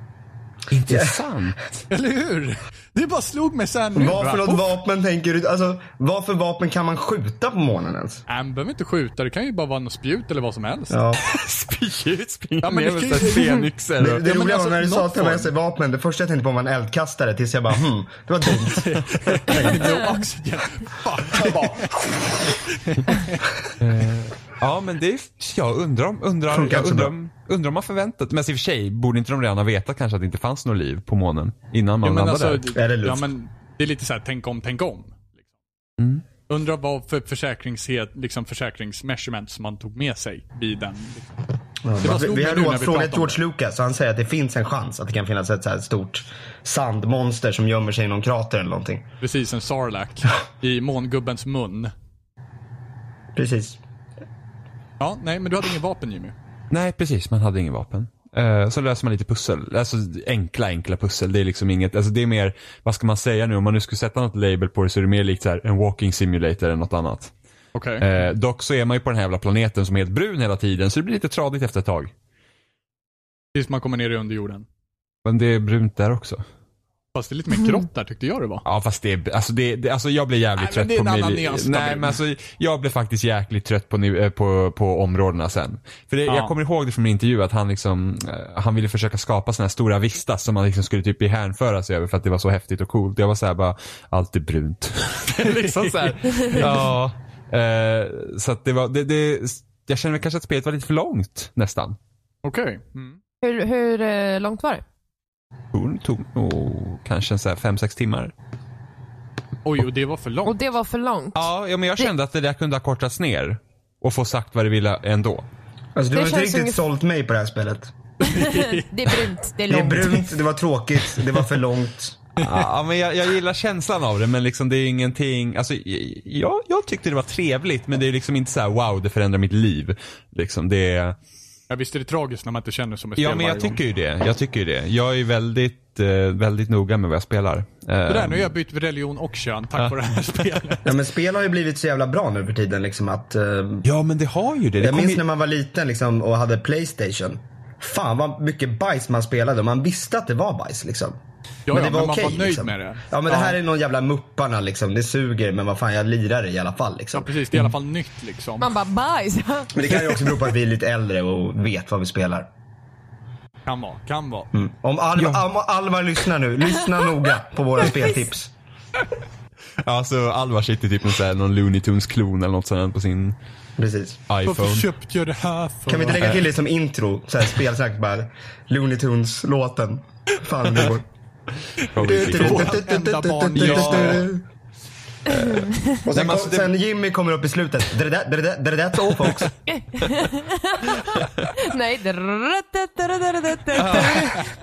intressant. Eller hur? Det bara slog mig sen nu. Vad va? för något Och- vapen tänker du? Alltså, vad för vapen kan man skjuta på månen ens? Nej, man behöver inte skjuta. Det kan ju bara vara något spjut eller vad som helst. Ja. Spy ut, springa Ja, men det med kan så här ju- fenixer Det, och- det men roliga alltså, var när du sa något att ta med form. sig vapen, det första jag tänkte på var en eldkastare tills jag bara hmm, det var dumt. No oxygen. Fuck. Jag bara, Ja men det är, jag undrar om, undrar, Funkar jag inte så undrar, bra. om, undrar om man förväntat, men i och för sig borde inte de redan ha vetat kanske att det inte fanns något liv på månen innan man Jo, men landade alltså, där? det, Är det luft? ja, men det är lite så här, tänk om, tänk om. Liksom. Undrar vad för försäkringshet, liksom försäkringsmeasurement som man tog med sig vid den. Liksom. Det bara Vi, slog vi mig har nu när vi rådfrågat pratade om George Lucas och han säger att det finns en chans att det kan finnas ett så här stort sandmonster som gömmer sig i någon krater eller någonting. det. Precis, en sarlacc i mångubbens mun. Precis. Ja, nej, men du hade ingen vapen Jimmy. Nej precis, man hade ingen vapen. Eh, så löser man lite pussel, alltså enkla enkla pussel. Det är liksom inget, alltså det är mer, vad ska man säga nu, om man nu skulle sätta något label på det så är det mer likt så här, en walking simulator än något annat. Okej. Eh, dock så är man ju på den här jävla planeten som är helt brun hela tiden så det blir lite tradigt efter ett tag. Tills man kommer ner i underjorden. Men det är brunt där också. Fast det är lite mer grått där tyckte jag det var. Ja fast det är, alltså, det, det, alltså jag blir jävligt Nej, trött men det är på en annan mili- nyans, Nej David. men alltså jag blev faktiskt jäkligt trött på, ni- eh, på, på områdena sen. För det, jag Ja. kommer ihåg det från min intervju att han liksom, eh, han ville försöka skapa sådana här stora vistas som man liksom skulle typ hänföra sig över för att det var så häftigt och coolt. Jag var såhär bara, allt är brunt. liksom så här, ja. Eh, så att det var, det, det, jag känner väl kanske att spelet var lite för långt nästan. Okej. Mm. Hur, hur eh, långt var det? Det tog nog kanske en så här fem sex timmar. Oj, och det var för Och långt. det var för långt. Ja, ja, men jag kände att det där kunde ha kortats ner. Och få sagt vad det ville ändå. Alltså, du Det har inte känns riktigt ungefär- sålt mig på det här spelet. Det är brunt, det är Det är långt. brunt, det var tråkigt, det var för långt. ja, men jag, jag gillar känslan av det men liksom det är ingenting, alltså j- jag, jag tyckte det var trevligt men det är liksom inte så här: wow det förändrar mitt liv. Liksom det är, Ja, visst är det tragiskt när man inte känner som ett ja spel men jag varje gång. tycker ju det, jag tycker ju det. Jag är väldigt, eh, väldigt noga med vad jag spelar. Eh, Det där, nu har jag bytt religion och kön tack vare det här spelet. Ja, men spel har ju blivit så jävla bra nu för tiden liksom att eh, Ja men det har ju det. det Jag kommer minns ju... när man var liten liksom, och hade Playstation. Fan vad mycket bajs man spelade. Man visste att det var bajs liksom. Ja, ja, men man okej, liksom. var nöjd med det. Ja men det Ja. här är någon jävla mupparna liksom. Det suger men vad fan jag lirar i alla fall Ja liksom. precis, det är i alla fall nytt liksom. Man bara bajs. Men det kan ju också bero på att vi är lite äldre och vet vad vi spelar. Kan vara, kan vara. Mm. Om Alma, om Alma lyssnar nu, lyssna noga på våra speltips. Alltså Alvar sitter typ med så här, någon Looney Tunes klon eller något sånt på sin Precis. Varför iPhone. köpte jag det här för? Kan vi inte lägga till det som intro? Såhär spelsnack bara. Looney Tunes-låten. Fan det går. Enda barn jag- Och sen, men alltså, det- sen Jimmy kommer upp i slutet. Det är det- det är det- det är det så folks. Nej.